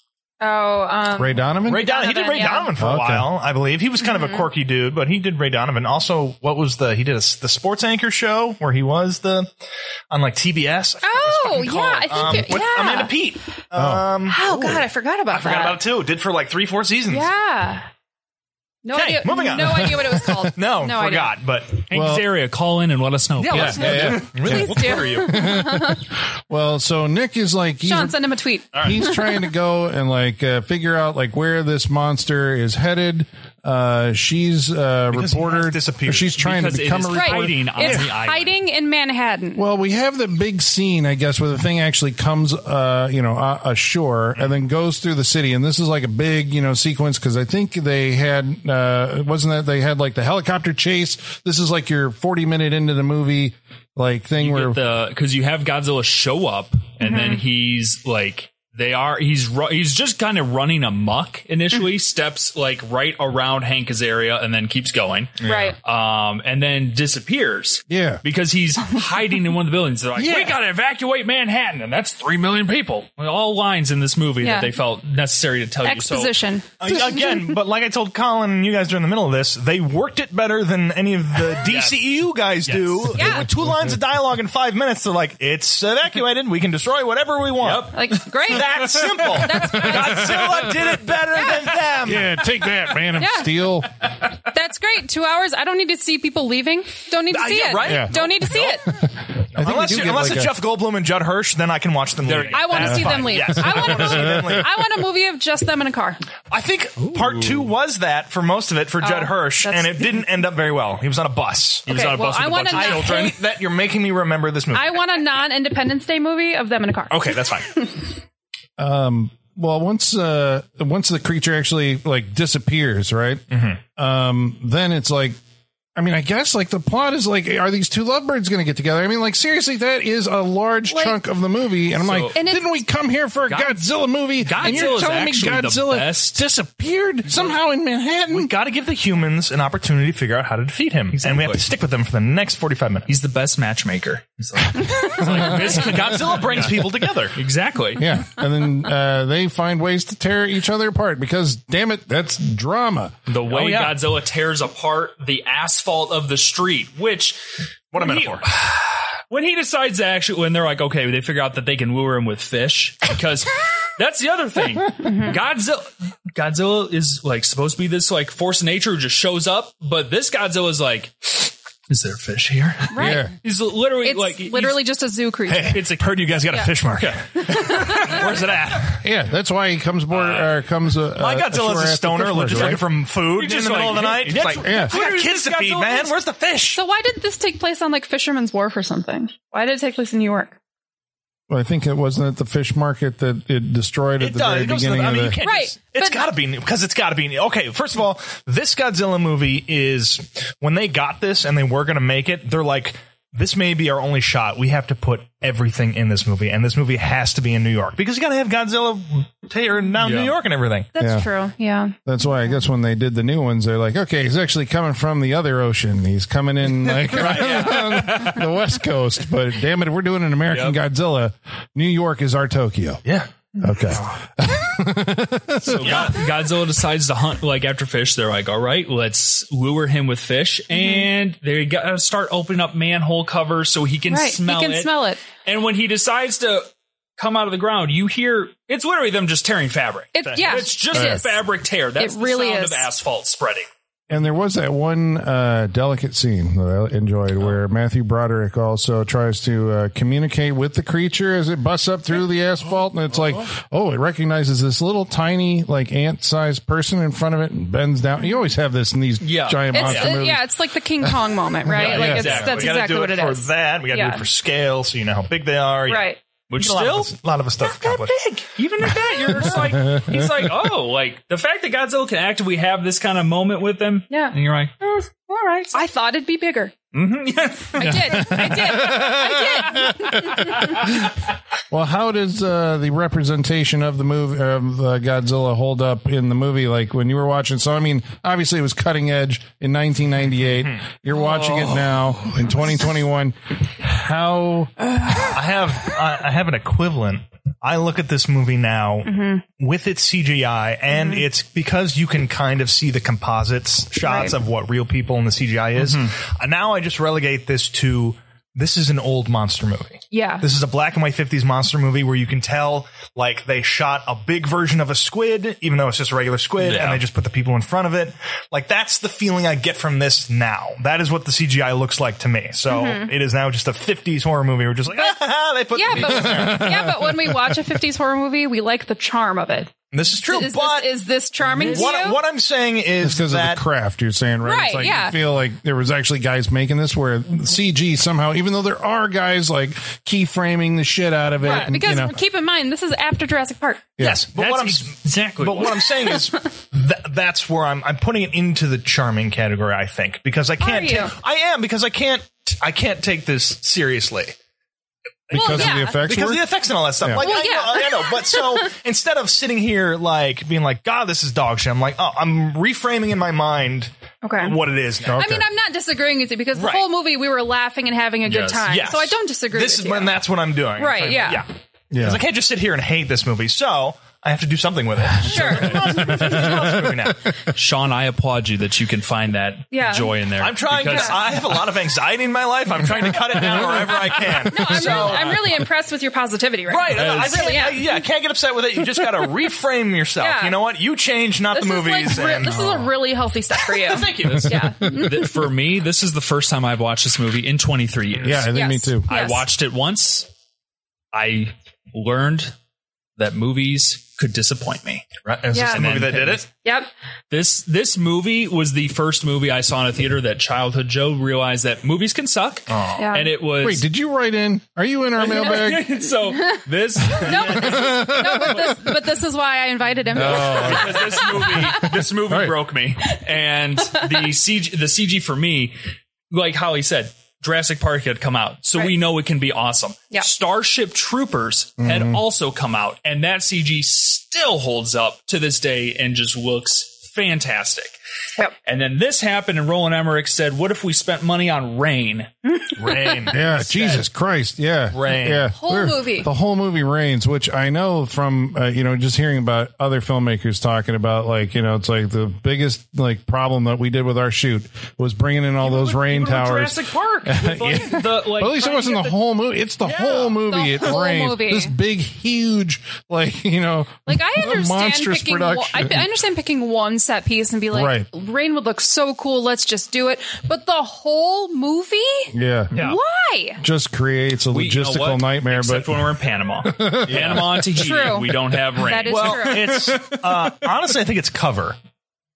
Oh, um, Ray Donovan. Ray Donovan. He did Donovan, Ray yeah. Mm-hmm. Donovan for a Okay. while, I believe. He was kind of a quirky dude, but he did Ray Donovan. Also, what was the he did a, s- the sports anchor show where he was the on like TBS. I forgot what it's Oh, fucking yeah, called. I think um, it- with yeah. Amanda Pete. Um, oh God, I forgot about I forgot that. about it too. Did for like three, four seasons. yeah. No Okay, idea. moving on. No idea what it was called. No, no forgot. Idea. But Hank Well- Azaria, call in and let us know. yeah, please. let's know. yeah, Really, Please we'll do. cover you. Well, so Nick is like, he's, Sean, send him a tweet. he's trying to go and like uh, figure out like where this monster is headed. Uh, she's a he reporter. has disappeared. or She's trying Because to it become is a Right. reporter. Hiding on it's the island. hiding in Manhattan. Well, we have the big scene, I guess, where the thing actually comes, uh, you know, a- ashore and then goes through the city. And this is like a big, you know, sequence because I think they had, uh, wasn't that they had like the helicopter chase? This is like your 40 minute into the movie, like thing where, because you have Godzilla show up, and then he's like, they are he's ru- he's just kind of running amok initially. steps like right around Hank Azaria, and then keeps going, Right. um, and then disappears. Yeah. because he's hiding in one of the buildings. They're like, Yeah. we got to evacuate Manhattan, and that's three million people. All lines in this movie Yeah. that they felt necessary to tell you. So Exposition. Uh, Again, but like I told Colin and you guys during the middle of this, they worked it better than any of the Yes. DCEU guys do. Yeah. With two lines of dialogue in five minutes, they're like, it's evacuated. We can destroy whatever we want. like great. That's simple. That's Godzilla did it better than them. yeah, take that, man of Yeah. steel. that's great. Two hours. I don't need to see people leaving. Don't need to Uh, see yeah, it. right? Yeah. Don't need to see it. I think we Unless, do you, get, unless like, it's a- Jeff Goldblum and Judd Hirsch, then I can watch them. There later. you go. I want to That's see them fine, leave. yes. I want See them to. leave. I want a movie of just them in a car. I think part two was that for most of it for Judd Oh, Hirsch, that's- and it didn't end up very well. He was on a bus. He was Okay, on a well, bus with I a wanna bunch of know- children. Strange that you're making me remember this movie. I want a non-Independence Day movie of them in a car. okay, that's fine. Um, well once uh once the creature actually like disappears right Mm-hmm. um then it's like i mean i guess like the plot is like are these two lovebirds gonna get together i mean like seriously that is a large Like- chunk of the movie and i'm like And it's- didn't we come here for a God- godzilla movie and you're Godzilla's telling me actually the godzilla best. disappeared somehow in manhattan Got to give the humans an opportunity to figure out how to defeat him, and we have to stick with them for the next forty-five minutes. He's the best matchmaker. He's like, he's like, this Godzilla brings people together. Exactly. yeah and then uh they find ways to tear each other apart because damn it that's drama The way Oh, yeah. Godzilla tears apart the asphalt of the street, which What a when metaphor! He, when he decides to actually, when they're like, okay, they figure out that they can lure him with fish because that's the other thing. Mm-hmm. Godzilla, Godzilla is like supposed to be this like force of nature who just shows up, but this Godzilla is like, is there fish here? Right. yeah He's literally It's like he's- literally just a zoo creature. it's a heard you guys got a fish market. Where's it at? yeah that's why he comes aboard or comes uh, My ashore Godzilla's at the a stoner, fish market, just looking right? from food in You're the just middle of like, the night. hey, It's that's- like, Yeah. I got kids to feed, man. Where's the fish? So why did this take place on like Fisherman's Wharf or something? Why did it take place in New York? Well, I think it wasn't at the fish market that it destroyed at It the does. very It goes to the- beginning I mean, you of the. can't Right, just- it's but- got to be new because it's got to be new. Okay, first of all, this Godzilla movie is when they got this and they were going to make it. They're like, this may be our only shot. We have to put everything in this movie, and this movie has to be in New York because you got to have Godzilla tearing down Yeah. New York and everything. That's Yeah. true. Yeah. That's why I guess when they did the new ones, they're like, okay, he's actually coming from the other ocean. He's coming in like around the west coast. But damn it, if we're doing an American Godzilla. New York is our Tokyo. Yeah, Okay. So Go- Godzilla decides to hunt like after fish. They're like, all right, let's lure him with fish, Mm-hmm. and they gotta start opening up manhole covers so he can Right. smell he can it. smell it. And when he decides to come out of the ground, you hear it's literally them just tearing fabric. It, yeah. It's just It a is. fabric tear. That's It really the sound is. of asphalt spreading. And there was that one uh, delicate scene that I enjoyed where Matthew Broderick also tries to uh, communicate with the creature as it busts up through the asphalt. And it's like, oh, it recognizes this little tiny, like ant sized person in front of it and bends down. You always have this in these Yeah. giant It's, monster uh, movies. yeah, it's like the King Kong moment, right? like it's, exactly. that's We gotta exactly do what it it for is. that. We got to Yeah. do it for scale, so you know how big they are. Yeah. Right. Which a lot of still us, a lot of us stuff not that accomplished. big. Even at that, you're just like, he's like, oh, like the fact that Godzilla can actively have this kind of moment with them. Yeah. And you're like, oh, all right. I thought it'd be bigger. Mm-hmm. Mhm. I did. I did. I did. Well, how does uh, the representation of the movie of uh, Godzilla hold up in the movie? Like when you were watching, so I mean, obviously it was cutting edge in 1998. You're watching it now in 2021. How I have I, I have an equivalent. I look at this movie now with its CGI, and it's because you can kind of see the composites shots of what real people in the CGI is. And Now I just relegate this to this is an old monster movie. Yeah. This is a black and white 50s monster movie where you can tell, like, they shot a big version of a squid, even though it's just a regular squid, and they just put the people in front of it. Like, that's the feeling I get from this now. That is what the CGI looks like to me. So it is now just a 50s horror movie. We're just like, ah, ha, ha, they put Mm-hmm. Yeah, the people there. but yeah, but when we watch a 50s horror movie, we like the charm of it. This is true, Is this, but is this charming to what, you? what I'm saying is it's because of that the craft you're saying, right? Right, it's like yeah. you feel like there was actually guys making this where CG somehow, even though there are guys like keyframing the shit out of it, Right, and, because you know, keep in mind, this is after Jurassic Park. yes, but That's what I'm exactly But what I'm saying is th- that's where I'm I'm putting it into the charming category, I think, because I can't. Are ta- you? I am because I can't. I can't take this seriously because Well, of the yeah. effects. because were? of the effects and all that stuff. Yeah. Like Well, I, yeah. know, I know, but so instead of sitting here like being like, God, this is dog shit. I'm like, oh, I'm reframing in my mind Okay. what it is. Now. I mean, I'm not disagreeing with you because the Right. whole movie we were laughing and having a good Yes. time. Yes. So I don't disagree This with is you. when that's what I'm doing. Right, Like, yeah. Yeah. Yeah. 'Cause I can't just sit here and hate this movie, so I have to do something with it. sure. This movie now. Sean, I applaud you that you can find that Yeah. joy in there. I'm trying because to. I have a lot of anxiety in my life. I'm trying to cut it down wherever I can. No, I'm, So- really, I'm really impressed with your positivity right, Right. now. I, I Really think, am. I- yeah, I can't get upset with it. You just got to reframe yourself. Yeah. You know what? You change, not This the is movies. like re- and- this is a really healthy step for you. Thank you. This- Yeah. th- for me, this is the first time I've watched this movie in 23 years. yeah, I think me Yes. too. I Yes. watched it once. I learned that movies could disappoint me. right? Is Yeah. this the movie that did it? Yep. This this movie was the first movie I saw in a theater that childhood Joe realized that movies can suck. Yeah. And it was Wait, did you write in? Are you in our mailbag? so this no, but this is, no, but this, but this is why I invited him. because this movie this movie Right. broke me and the CG the CG for me like Holly said Jurassic Park had come out so we Right. know it can be awesome. Yeah. Starship Troopers had Mm-hmm. also come out and that CG still holds up to this day and just looks fantastic. Yep. And then this happened and Roland Emmerich said what if we spent money on rain? Rain. Yeah, Jesus Christ. Yeah. Rain. Yeah. Whole movie. The whole movie rains, which I know from, uh, you know, just hearing about other filmmakers talking about, like, you know, it's like the biggest, like, problem that we did with our shoot was bringing in all those rain towers. Jurassic Park. With, like, the, like, But at least it trying to wasn't get the, whole movie. It's the whole movie. the it whole rains. movie. This big, huge, like you know, Like I understand monstrous picking. One, I production. I understand picking one set piece and be like, Right. "Rain would look so cool. Let's just do it." But the whole movie, yeah. why? just creates a We- you know logistical what? nightmare. Except But when we're in Panama, Panama and Tahiti, True. we don't have rain. That is Well, true. it's uh, honestly, I think it's cover